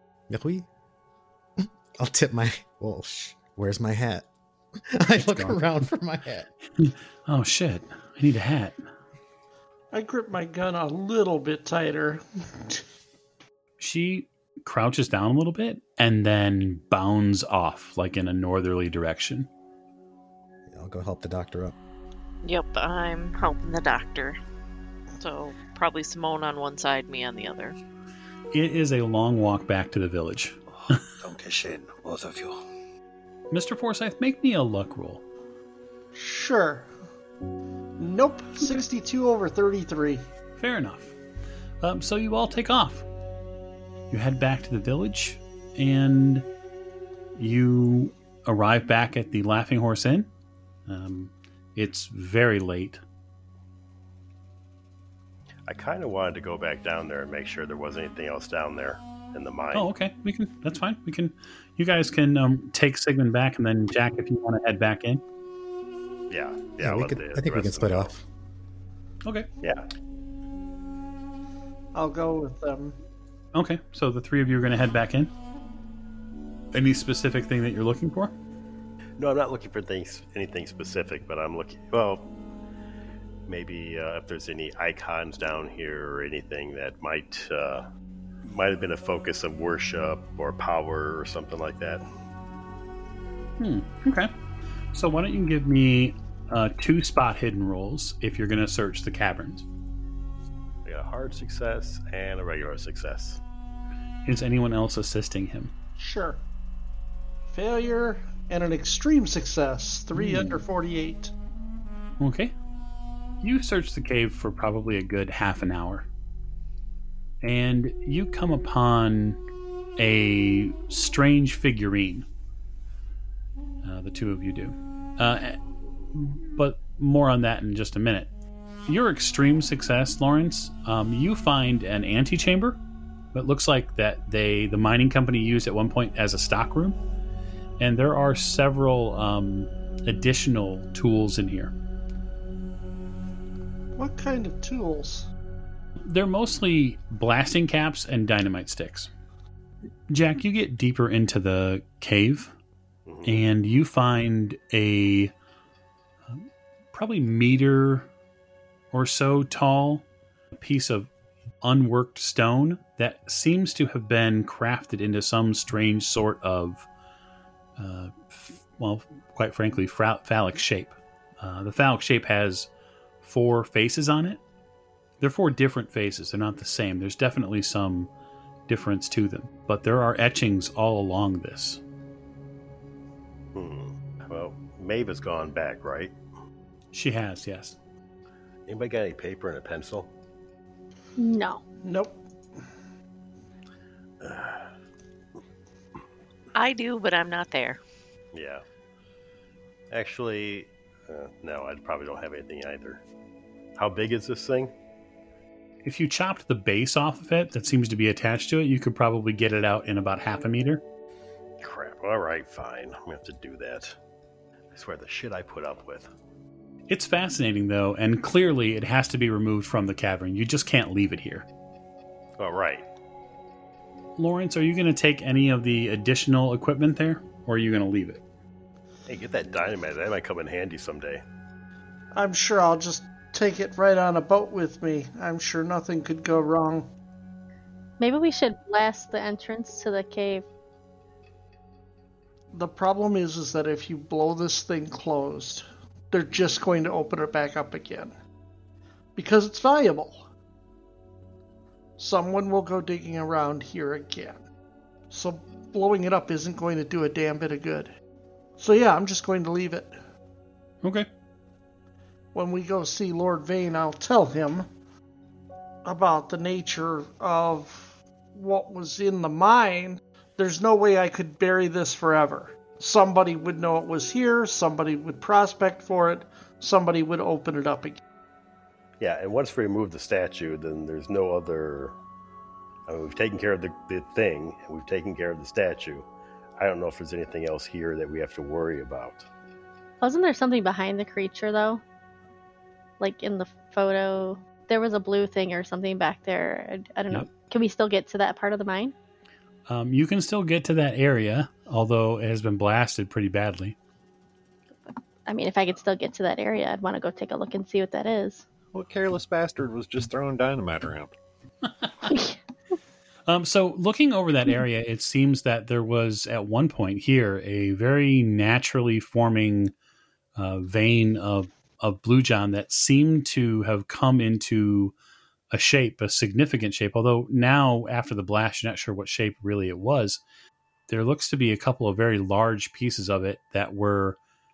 Oui. I'll tip my. Well, sh- where's my hat? I look gone. around for my hat. Oh shit, I need a hat. I grip my gun a little bit tighter. She crouches down a little bit and then bounds off, like in a northerly direction. I'll go help the doctor up. Yep, I'm helping the doctor. So probably Simone on one side, me on the other. It is a long walk back to the village. Dankeschön, both of you. Mr. Forsyth, make me a luck roll. Sure. Nope. 62 over 33. Fair enough. Um, so you all take off. You head back to the village, and you arrive back at the Laughing Horse Inn. Um, it's very late. I kind of wanted to go back down there and make sure there wasn't anything else down there in the mine. Oh, okay. We can. That's fine. We can. You guys can um, take Sigmund back, and then Jack, if you want to head back in. Yeah, yeah. Yeah, I'll we could, the- I the think we rest can split them off. Okay. Yeah, I'll go with them. Okay. So the three of you are going to head back in. Any specific thing that you're looking for? No, I'm not looking for things, anything specific, but I'm looking. Well, maybe uh, if there's any icons down here or anything that might uh, might have been a focus of worship or power or something like that. Hmm. Okay. So why don't you give me uh, two spot hidden rolls if you're going to search the caverns? We got a hard success and a regular success. Is anyone else assisting him? Sure. Failure and an extreme success. 3 under 48. Okay. You search the cave for probably a good half an hour. And you come upon a strange figurine. Uh, the two of you do. Uh, but more on that in just a minute. Your extreme success, Lawrence, um, you find an antechamber. It looks like that they the mining company used at one point as a stock room. And there are several um, additional tools in here. What kind of tools? They're mostly blasting caps and dynamite sticks. Jack, you get deeper into the cave and you find a um, probably meter or so tall piece of unworked stone that seems to have been crafted into some strange sort of, uh, f- well, quite frankly, fra- phallic shape. Uh, the phallic shape has four faces on it. They're four different faces. They're not the same. There's definitely some difference to them, but there are etchings all along this. Hmm. Well, Maeve has gone back, right? She has, yes. Anybody got any paper and a pencil? No. Nope. I do, but I'm not there. Yeah. Actually, uh, no, I probably don't have anything either. How big is this thing? If you chopped the base off of it that seems to be attached to it, you could probably get it out in about half a meter. Crap. All right, fine. I'm gonna have to do that. I swear, the shit I put up with. It's fascinating though, and clearly it has to be removed from the cavern. You just can't leave it here. All right. Lawrence, are you going to take any of the additional equipment there, or are you going to leave it? Hey, get that dynamite. That might come in handy someday. I'm sure I'll just take it right on a boat with me. I'm sure nothing could go wrong. Maybe we should blast the entrance to the cave. The problem is, is that if you blow this thing closed, they're just going to open it back up again because it's valuable. Someone will go digging around here again. So blowing it up isn't going to do a damn bit of good. So yeah, I'm just going to leave it. Okay. When we go see Lord Vane, I'll tell him about the nature of what was in the mine. There's no way I could bury this forever. Somebody would know it was here, somebody would prospect for it, somebody would open it up again. Yeah, and once we remove the statue, then there's no other. I mean, we've taken care of the, the thing, and we've taken care of the statue. I don't know if there's anything else here that we have to worry about. Wasn't there something behind the creature though? Like in the photo, there was a blue thing or something back there. I, I don't Yep. know. Can we still get to that part of the mine? Um, you can still get to that area, although it has been blasted pretty badly. I mean, if I could still get to that area, I'd want to go take a look and see what that is. What careless bastard was just throwing dynamite around? Um, so, looking over that area, it seems that there was at one point here a very naturally forming uh, vein of of blue john that seemed to have come into a shape, a significant shape. Although now, after the blast, you're not sure what shape really it was. There looks to be a couple of very large pieces of it that were